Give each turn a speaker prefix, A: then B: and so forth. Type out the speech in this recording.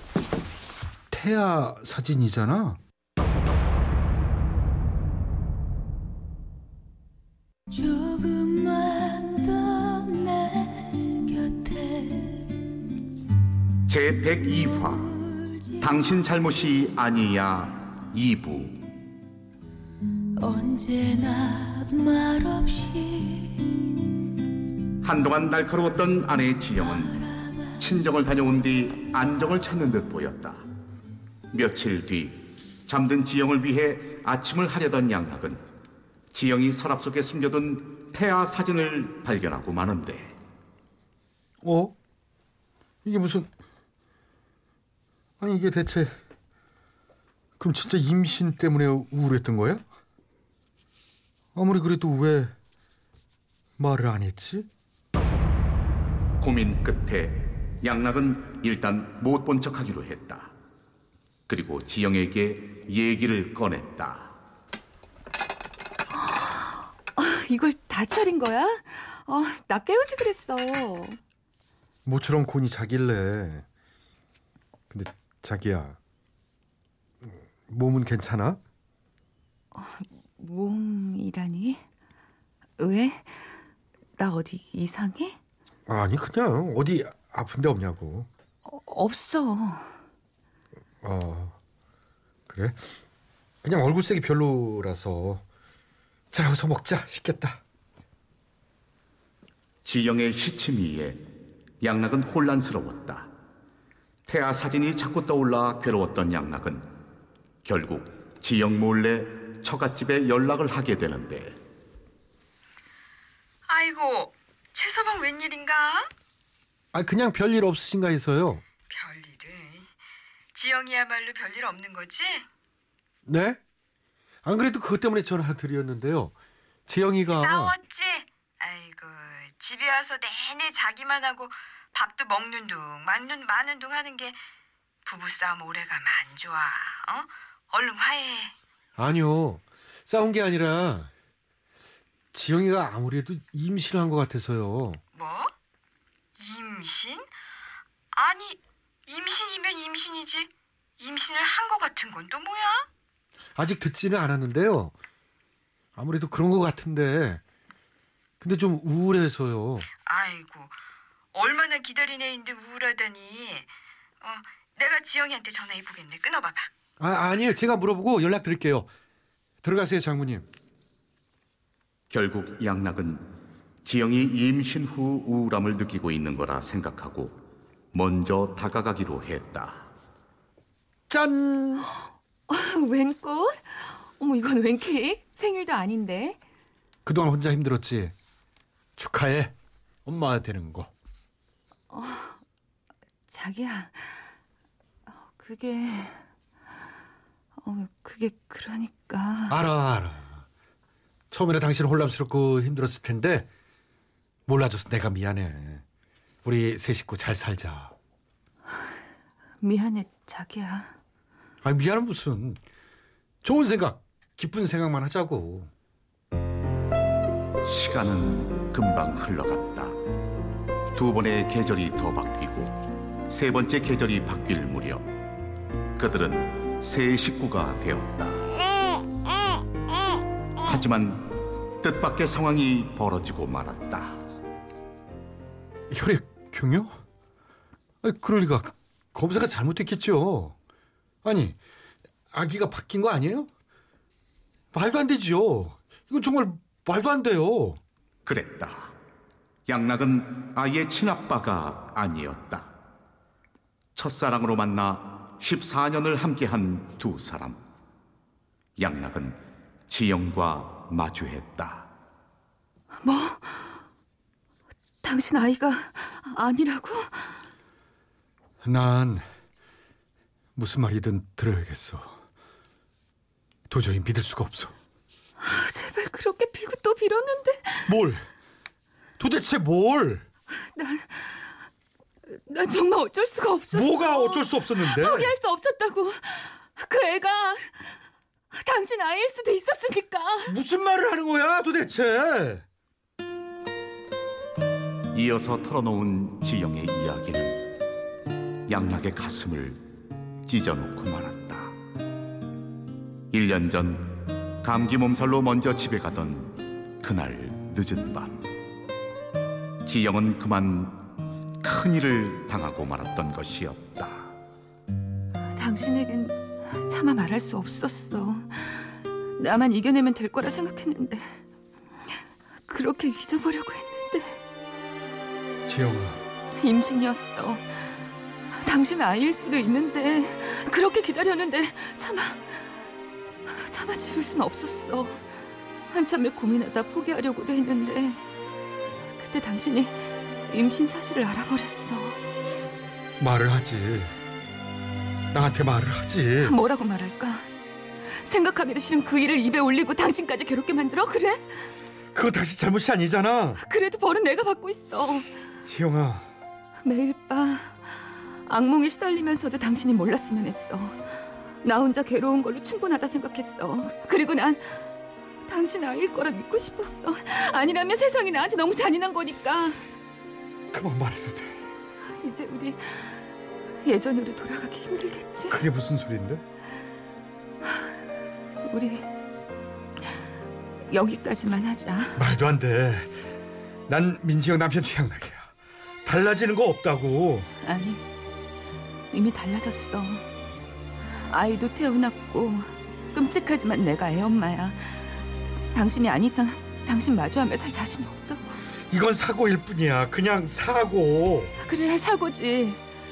A: 태아 사진이잖아.
B: 제 102화 당신 잘못이 아니야 2부
C: 언제나 말없이
B: 한동안 날카로웠던 아내 지영은 친정을 다녀온 뒤 안정을 찾는 듯 보였다. 며칠 뒤 잠든 지영을 위해 아침을 하려던 양락은 지영이 서랍 속에 숨겨둔 태아 사진을 발견하고 마는데
A: 어? 이게 무슨 아니 이게 대체 그럼 진짜 임신 때문에 우울했던 거야? 아무리 그래도 왜 말을 안 했지?
B: 고민 끝에 양락은 일단 못 본 척하기로 했다. 그리고 지영에게 얘기를 꺼냈다.
D: 이걸 다 차린 거야? 어, 나 깨우지 그랬어.
A: 모처럼 곤이 자길래 근데 자기야 몸은 괜찮아?
D: 몸이라니? 왜? 나 어디 이상해?
A: 아니 그냥 어디 아픈 데 없냐고.
D: 어, 없어.
A: 어 그래? 그냥 얼굴색이 별로라서 자 여기서 먹자 식겠다.
B: 지영의 시치미에 양락은 혼란스러웠다. 태아 사진이 자꾸 떠올라 괴로웠던 양락은 결국 지영 몰래 처갓집에 연락을 하게 되는데
E: 아이고, 최서방 웬일인가?
A: 아 그냥 별일 없으신가 해서요.
E: 별일은 지영이야말로 별일 없는 거지?
A: 네? 안 그래도 그것 때문에 전화 드렸는데요. 지영이가
E: 싸웠지? 아이고, 집에 와서 내내 자기만 하고 밥도 먹는 둥, 맞는 마는 둥 하는 게 부부싸움 오래가면 안 좋아. 어? 얼른 화해해.
A: 아니요 싸운 게 아니라 지영이가 아무래도 임신한 것 같아서요.
E: 뭐? 임신? 아니, 임신이면 임신이지. 임신을 한거 같은 건 또 뭐야?
A: 아직 듣지는 않았는데요. 아무래도 그런 것 같은데 근데 좀 우울해서요.
E: 아이고, 얼마나 기다린 애인데 우울하다니. 어, 내가 지영이한테 전화해 보겠네. 끊어봐봐.
A: 아 아니에요 제가 물어보고 연락 드릴게요. 들어가세요 장모님.
B: 결국 양락은 지영이 임신 후 우울함을 느끼고 있는 거라 생각하고 먼저 다가가기로 했다.
A: 짠.
D: 웬 꽃? 어머, 이건 웬 케이크? 생일도 아닌데.
A: 그동안 혼자 힘들었지. 축하해. 엄마 되는 거.
D: 자기야, 어, 그게, 어, 그게 그러니까.
A: 알아 알아. 처음에는 당신 혼란스럽고 힘들었을 텐데 몰라줘서 내가 미안해. 우리 세 식구 잘 살자.
D: 미안해, 자기야.
A: 아 미안은 무슨. 좋은 생각, 기쁜 생각만 하자고.
B: 시간은 금방 흘러갔다. 두 번의 계절이 더 바뀌고 세 번째 계절이 바뀔 무렵 그들은 새 식구가 되었다. 하지만 뜻밖의 상황이 벌어지고 말았다.
A: 혈액? 아니, 그럴 리가 검사가 잘못됐겠죠. 아니 아기가 바뀐 거 아니에요? 말도 안 되죠. 이건 정말 말도 안 돼요.
B: 그랬다. 양락은 아이의 친아빠가 아니었다. 첫사랑으로 만나 14년을 함께한 두 사람. 양락은 지영과 마주했다.
D: 당신 아이가 아니라고?
A: 난 무슨 말이든 들어야겠어. 도저히 믿을 수가 없어.
D: 아, 제발 그렇게 빌고 또 빌었는데.
A: 뭘? 도대체 뭘?
D: 난 정말 어쩔 수가 없었어.
A: 뭐가 어쩔 수 없었는데?
D: 포기할 수 없었다고. 그 애가 당신 아이일 수도 있었으니까.
A: 무슨 말을 하는 거야 도대체?
B: 이어서 털어놓은 지영의 이야기는 양락의 가슴을 찢어놓고 말았다. 1년 전 감기 몸살로 먼저 집에 가던 그날 늦은 밤 지영은 그만 큰일을 당하고 말았던 것이었다.
D: 당신에겐 차마 말할 수 없었어. 나만 이겨내면 될 거라 생각했는데 그렇게 잊어보려고 했는데
A: 지영아,
D: 임신이었어. 당신 아이일 수도 있는데 그렇게 기다렸는데 차마 차마 지울 순 없었어. 한참을 고민하다 포기하려고도 했는데 그때 당신이 임신 사실을 알아버렸어.
A: 말을 하지. 나한테 말을 하지.
D: 뭐라고 말할까? 생각하기도 싫은 그 일을 입에 올리고 당신까지 괴롭게 만들어? 그래?
A: 그거 당신 잘못이 아니잖아.
D: 그래도 벌은 내가 받고 있어.
A: 지영아,
D: 매일 밤 악몽에 시달리면서도 당신이 몰랐으면 했어. 나 혼자 괴로운 걸로 충분하다 생각했어. 그리고 난 당신 아이일 거라 믿고 싶었어. 아니라면 세상이 나한테 너무 잔인한 거니까.
A: 그만 말해도 돼.
D: 이제 우리 예전으로 돌아가기 힘들겠지?
A: 그게 무슨 소리인데?
D: 우리 여기까지만 하자.
A: 말도 안 돼. 난 민지영 남편 최양락이야. 달라지는 거 없다고.
D: 아니, 이미 달라졌어. 아이도 태어났고 끔찍하지만 내가 애 엄마야. 당신이 안 이상 당신 마주하며 살 자신이 없다고.
A: 이건 사고일 뿐이야. 그냥 사고.
D: 그래 사고지.